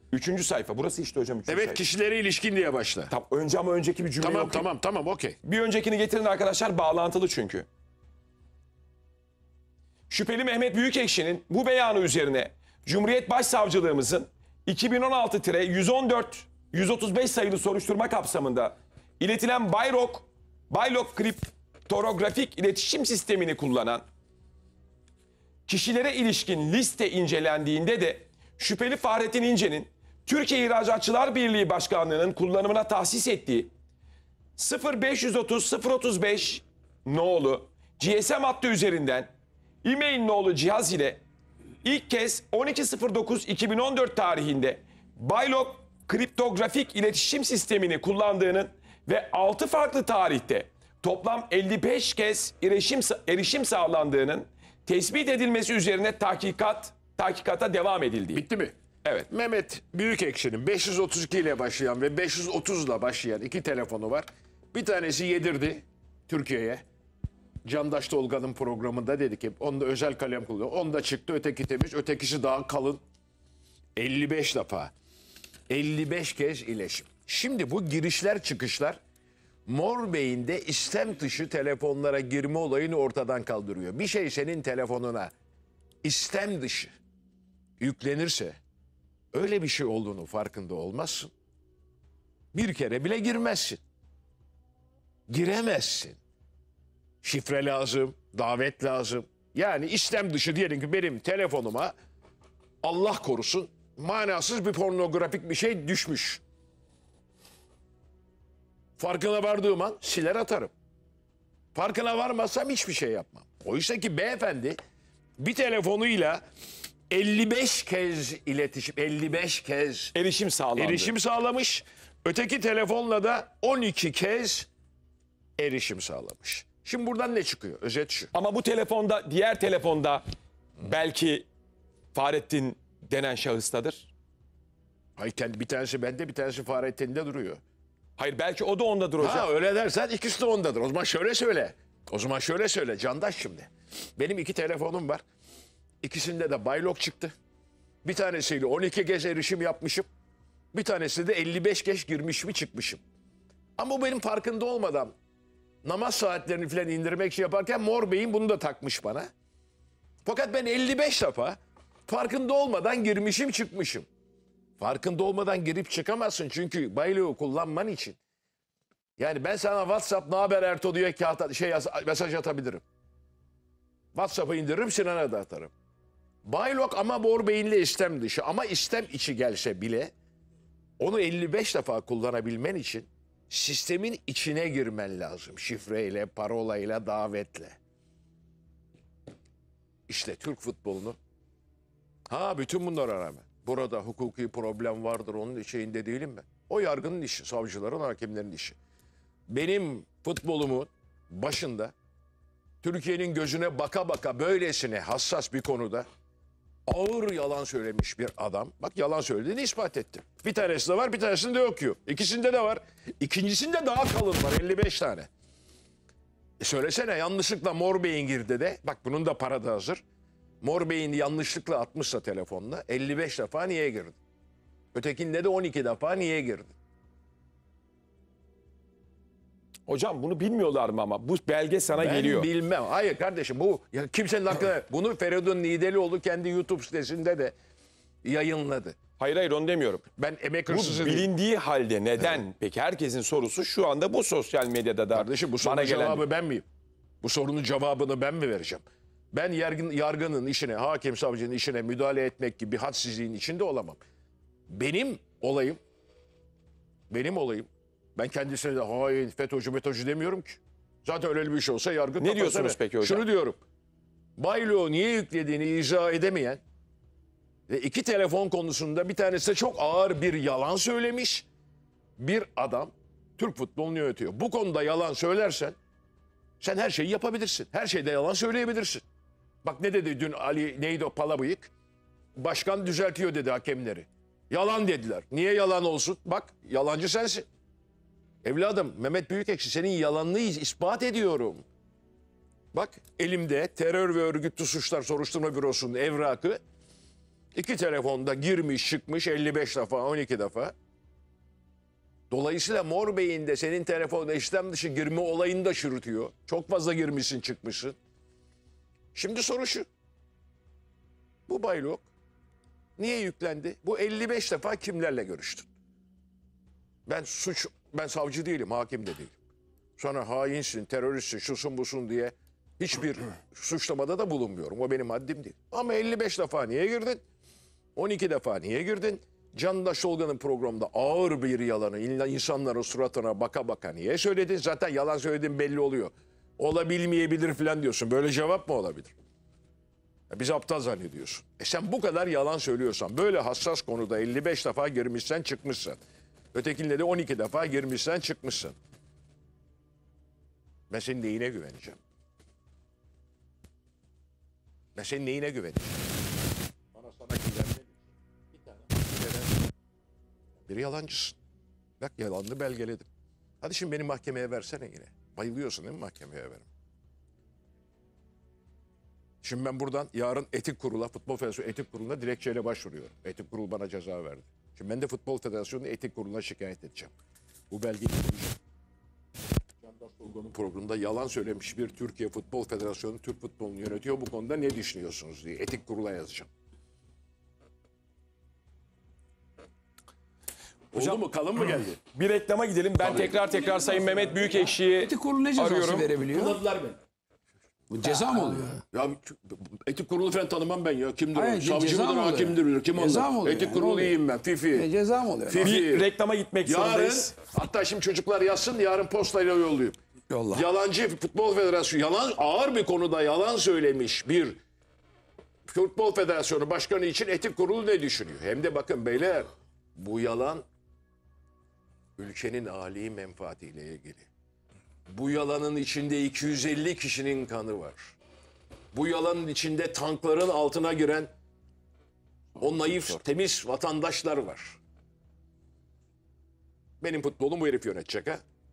3. sayfa. Burası işte hocam 3. Evet sayfa. kişilere ilişkin diye başla. Tamam, önce ama önceki bir cümle Tamam tamam tamam okey. Bir öncekini getirin arkadaşlar bağlantılı çünkü. Şüpheli Mehmet Büyükekşi'nin bu beyanı üzerine Cumhuriyet Başsavcılığımızın 2016-114 135 sayılı soruşturma kapsamında iletilen Bayrok, Baylok kriptografik iletişim sistemini kullanan kişilere ilişkin liste incelendiğinde de şüpheli Fahrettin İnce'nin Türkiye İhracatçılar Birliği Başkanlığı'nın kullanımına tahsis ettiği 0530 035 nolu GSM hattı üzerinden e-mail nolu cihaz ile ilk kez 12.09.2014 tarihinde Baylok kriptografik iletişim sistemini kullandığının ve 6 farklı tarihte toplam 55 kez erişim, erişim sağlandığının tespit edilmesi üzerine tahkikat tahkikata devam edildi. Bitti mi? Evet. Mehmet Büyükekşi'nin 532 ile başlayan ve 530 ile başlayan iki telefonu var. Bir tanesi yedirdi Türkiye'ye. Candaş Tolga'nın programında dedi ki onda özel kalem kullanıyor. Onda çıktı öteki temiz ötekisi daha kalın. 55 defa. 55 kez iletişim. Şimdi bu girişler çıkışlar Mor Bey'in de istem dışı telefonlara girme olayını ortadan kaldırıyor. Bir şey senin telefonuna istem dışı yüklenirse öyle bir şey olduğunu farkında olmazsın. Bir kere bile girmezsin. Giremezsin. Şifre lazım, davet lazım. Yani istem dışı diyelim ki benim telefonuma Allah korusun manasız bir pornografik bir şey düşmüş. Farkına vardığım an siler atarım. Farkına varmazsam hiçbir şey yapmam. Oysa ki beyefendi bir telefonuyla 55 kez iletişim, 55 kez Erişim sağlandı. erişim sağlamış. Öteki telefonla da 12 kez erişim sağlamış. Şimdi buradan ne çıkıyor? Özet şu. Ama bu telefonda, diğer telefonda belki Fahrettin denen şahıstadır. Hayır kendi bir tanesi bende bir tanesi Fahrettin'de duruyor. Hayır belki o da ondadır hocam. Ha öyle dersen ikisi de ondadır. O zaman şöyle söyle. O zaman şöyle söyle Candaş şimdi. Benim iki telefonum var. İkisinde de Baylok çıktı. Bir tanesiyle 12 kez erişim yapmışım. Bir tanesi de 55 kez girmiş mi çıkmışım. Ama bu benim farkında olmadan namaz saatlerini falan indirmek için yaparken Mor Bey'in bunu da takmış bana. Fakat ben 55 defa farkında olmadan girmişim çıkmışım. Farkında olmadan girip çıkamazsın çünkü Baylok'u kullanman için. Yani ben sana WhatsApp ne haber Erto diye kağıt, şey mesaj atabilirim. WhatsApp'ı indiririm Sinan'a da atarım. Baylok ama Bor Bey'inle istem dışı ama istem içi gelse bile onu 55 defa kullanabilmen için sistemin içine girmen lazım. Şifreyle, parolayla, davetle. İşte Türk futbolunu ha bütün bunlara rağmen burada hukuki problem vardır onun şeyinde değilim ben. O yargının işi, savcıların, hakimlerin işi. Benim futbolumun başında Türkiye'nin gözüne baka baka böylesine hassas bir konuda ağır yalan söylemiş bir adam. Bak yalan söylediğini ispat ettim. Bir tanesi de var bir tanesinde yok yok. İkisinde de var. İkincisinde daha kalın var 55 tane. E söylesene yanlışlıkla Mor Bey'in girdi de. Bak bunun da para da hazır. Mor Bey'in yanlışlıkla atmışsa telefonla 55 defa niye girdi? Ötekinde de 12 defa niye girdi? Hocam bunu bilmiyorlar mı ama? Bu belge sana Ben geliyor. bilmem. Hayır kardeşim bu ya kimsenin aklına bunu Feridun Nidelioğlu kendi YouTube sitesinde de yayınladı. Hayır hayır onu demiyorum. Ben emek Bu hırsızı değilim. bilindiği halde neden? Peki herkesin sorusu şu anda bu sosyal medyada da Kardeşim bu sorunun bana gelen. cevabı ben miyim? Bu sorunun cevabını ben mi vereceğim? Ben yargın, yargının işine, hakim savcının işine müdahale etmek gibi bir hadsizliğin içinde olamam. Benim olayım, benim olayım, ben kendisine de hain, FETÖ'cü, METÖ'cü demiyorum ki. Zaten öyle bir şey olsa yargı Ne diyorsunuz ver. peki hocam? Şunu diyorum. Baylo niye yüklediğini izah edemeyen ve iki telefon konusunda bir tanesi de çok ağır bir yalan söylemiş bir adam Türk futbolunu yönetiyor. Bu konuda yalan söylersen sen her şeyi yapabilirsin. Her şeyde yalan söyleyebilirsin. Bak ne dedi dün Ali neydi o palabıyık? Başkan düzeltiyor dedi hakemleri. Yalan dediler. Niye yalan olsun? Bak yalancı sensin. Evladım Mehmet Büyükekşi senin yalanını ispat ediyorum. Bak elimde terör ve örgütlü suçlar soruşturma bürosunun evrakı. iki telefonda girmiş çıkmış 55 defa 12 defa. Dolayısıyla Mor Bey'in de senin telefonda işlem dışı girme olayını da çürütüyor. Çok fazla girmişsin çıkmışsın. Şimdi soru şu. Bu baylok niye yüklendi? Bu 55 defa kimlerle görüştün? Ben suç, ben savcı değilim, hakim de değilim. Sonra hainsin, teröristsin, şusun busun diye hiçbir suçlamada da bulunmuyorum. O benim haddim değil. Ama 55 defa niye girdin? 12 defa niye girdin? Candaş Tolga'nın programında ağır bir yalanı insanların suratına baka baka niye söyledin? Zaten yalan söylediğin belli oluyor. Olabilmeyebilir falan diyorsun. Böyle cevap mı olabilir? Ya Bizi aptal zannediyorsun. E sen bu kadar yalan söylüyorsan, böyle hassas konuda 55 defa girmişsen çıkmışsın. Ötekinde de 12 defa girmişsen çıkmışsın. Ben senin neyine güveneceğim? Ben senin neyine güveneceğim? Bana sana bir yalancısın. Bak yalanını belgeledim. Hadi şimdi beni mahkemeye versene yine. Bayılıyorsun değil mi mahkemeye verim? Şimdi ben buradan yarın etik kurula, Futbol Federasyonu etik kuruluna dilekçeyle başvuruyorum. Etik kurul bana ceza verdi. Şimdi ben de Futbol Federasyonu etik kuruluna şikayet edeceğim. Bu belgeyi Tolga'nın programında yalan söylemiş bir Türkiye Futbol Federasyonu Türk futbolunu yönetiyor. Bu konuda ne düşünüyorsunuz diye etik kurula yazacağım. Oldu mu? Kalın mı geldi? Bir reklama gidelim. Ben tekrar tekrar Sayın Mehmet Büyükekşi'yi Etik kurulu ne cezası Arıyorum. verebiliyor? Buladılar beni. Bu ceza mı oluyor? Ya etik kurulu falan tanımam ben ya. Kimdir Hayır, o? ce- Savcı ceza mıdır, mı oluyor? hakimdir bilir. Kim Ceza onlar? mı oluyor? Etik Ne kurulu iyiyim ben. Fifi. E, ceza mı oluyor? Fifi. bir reklama gitmek Yarın zorundayız. hatta şimdi çocuklar yazsın yarın postayla yollayayım. Yolla. Yalancı Futbol Federasyonu yalan ağır bir konuda yalan söylemiş bir Futbol Federasyonu Başkanı için etik kurulu ne düşünüyor? Hem de bakın beyler bu yalan ülkenin âli menfaatiyle ilgili. Bu yalanın içinde 250 kişinin kanı var. Bu yalanın içinde tankların altına giren o naif, temiz vatandaşlar var. Benim futbolum bu herif yönetecek ha.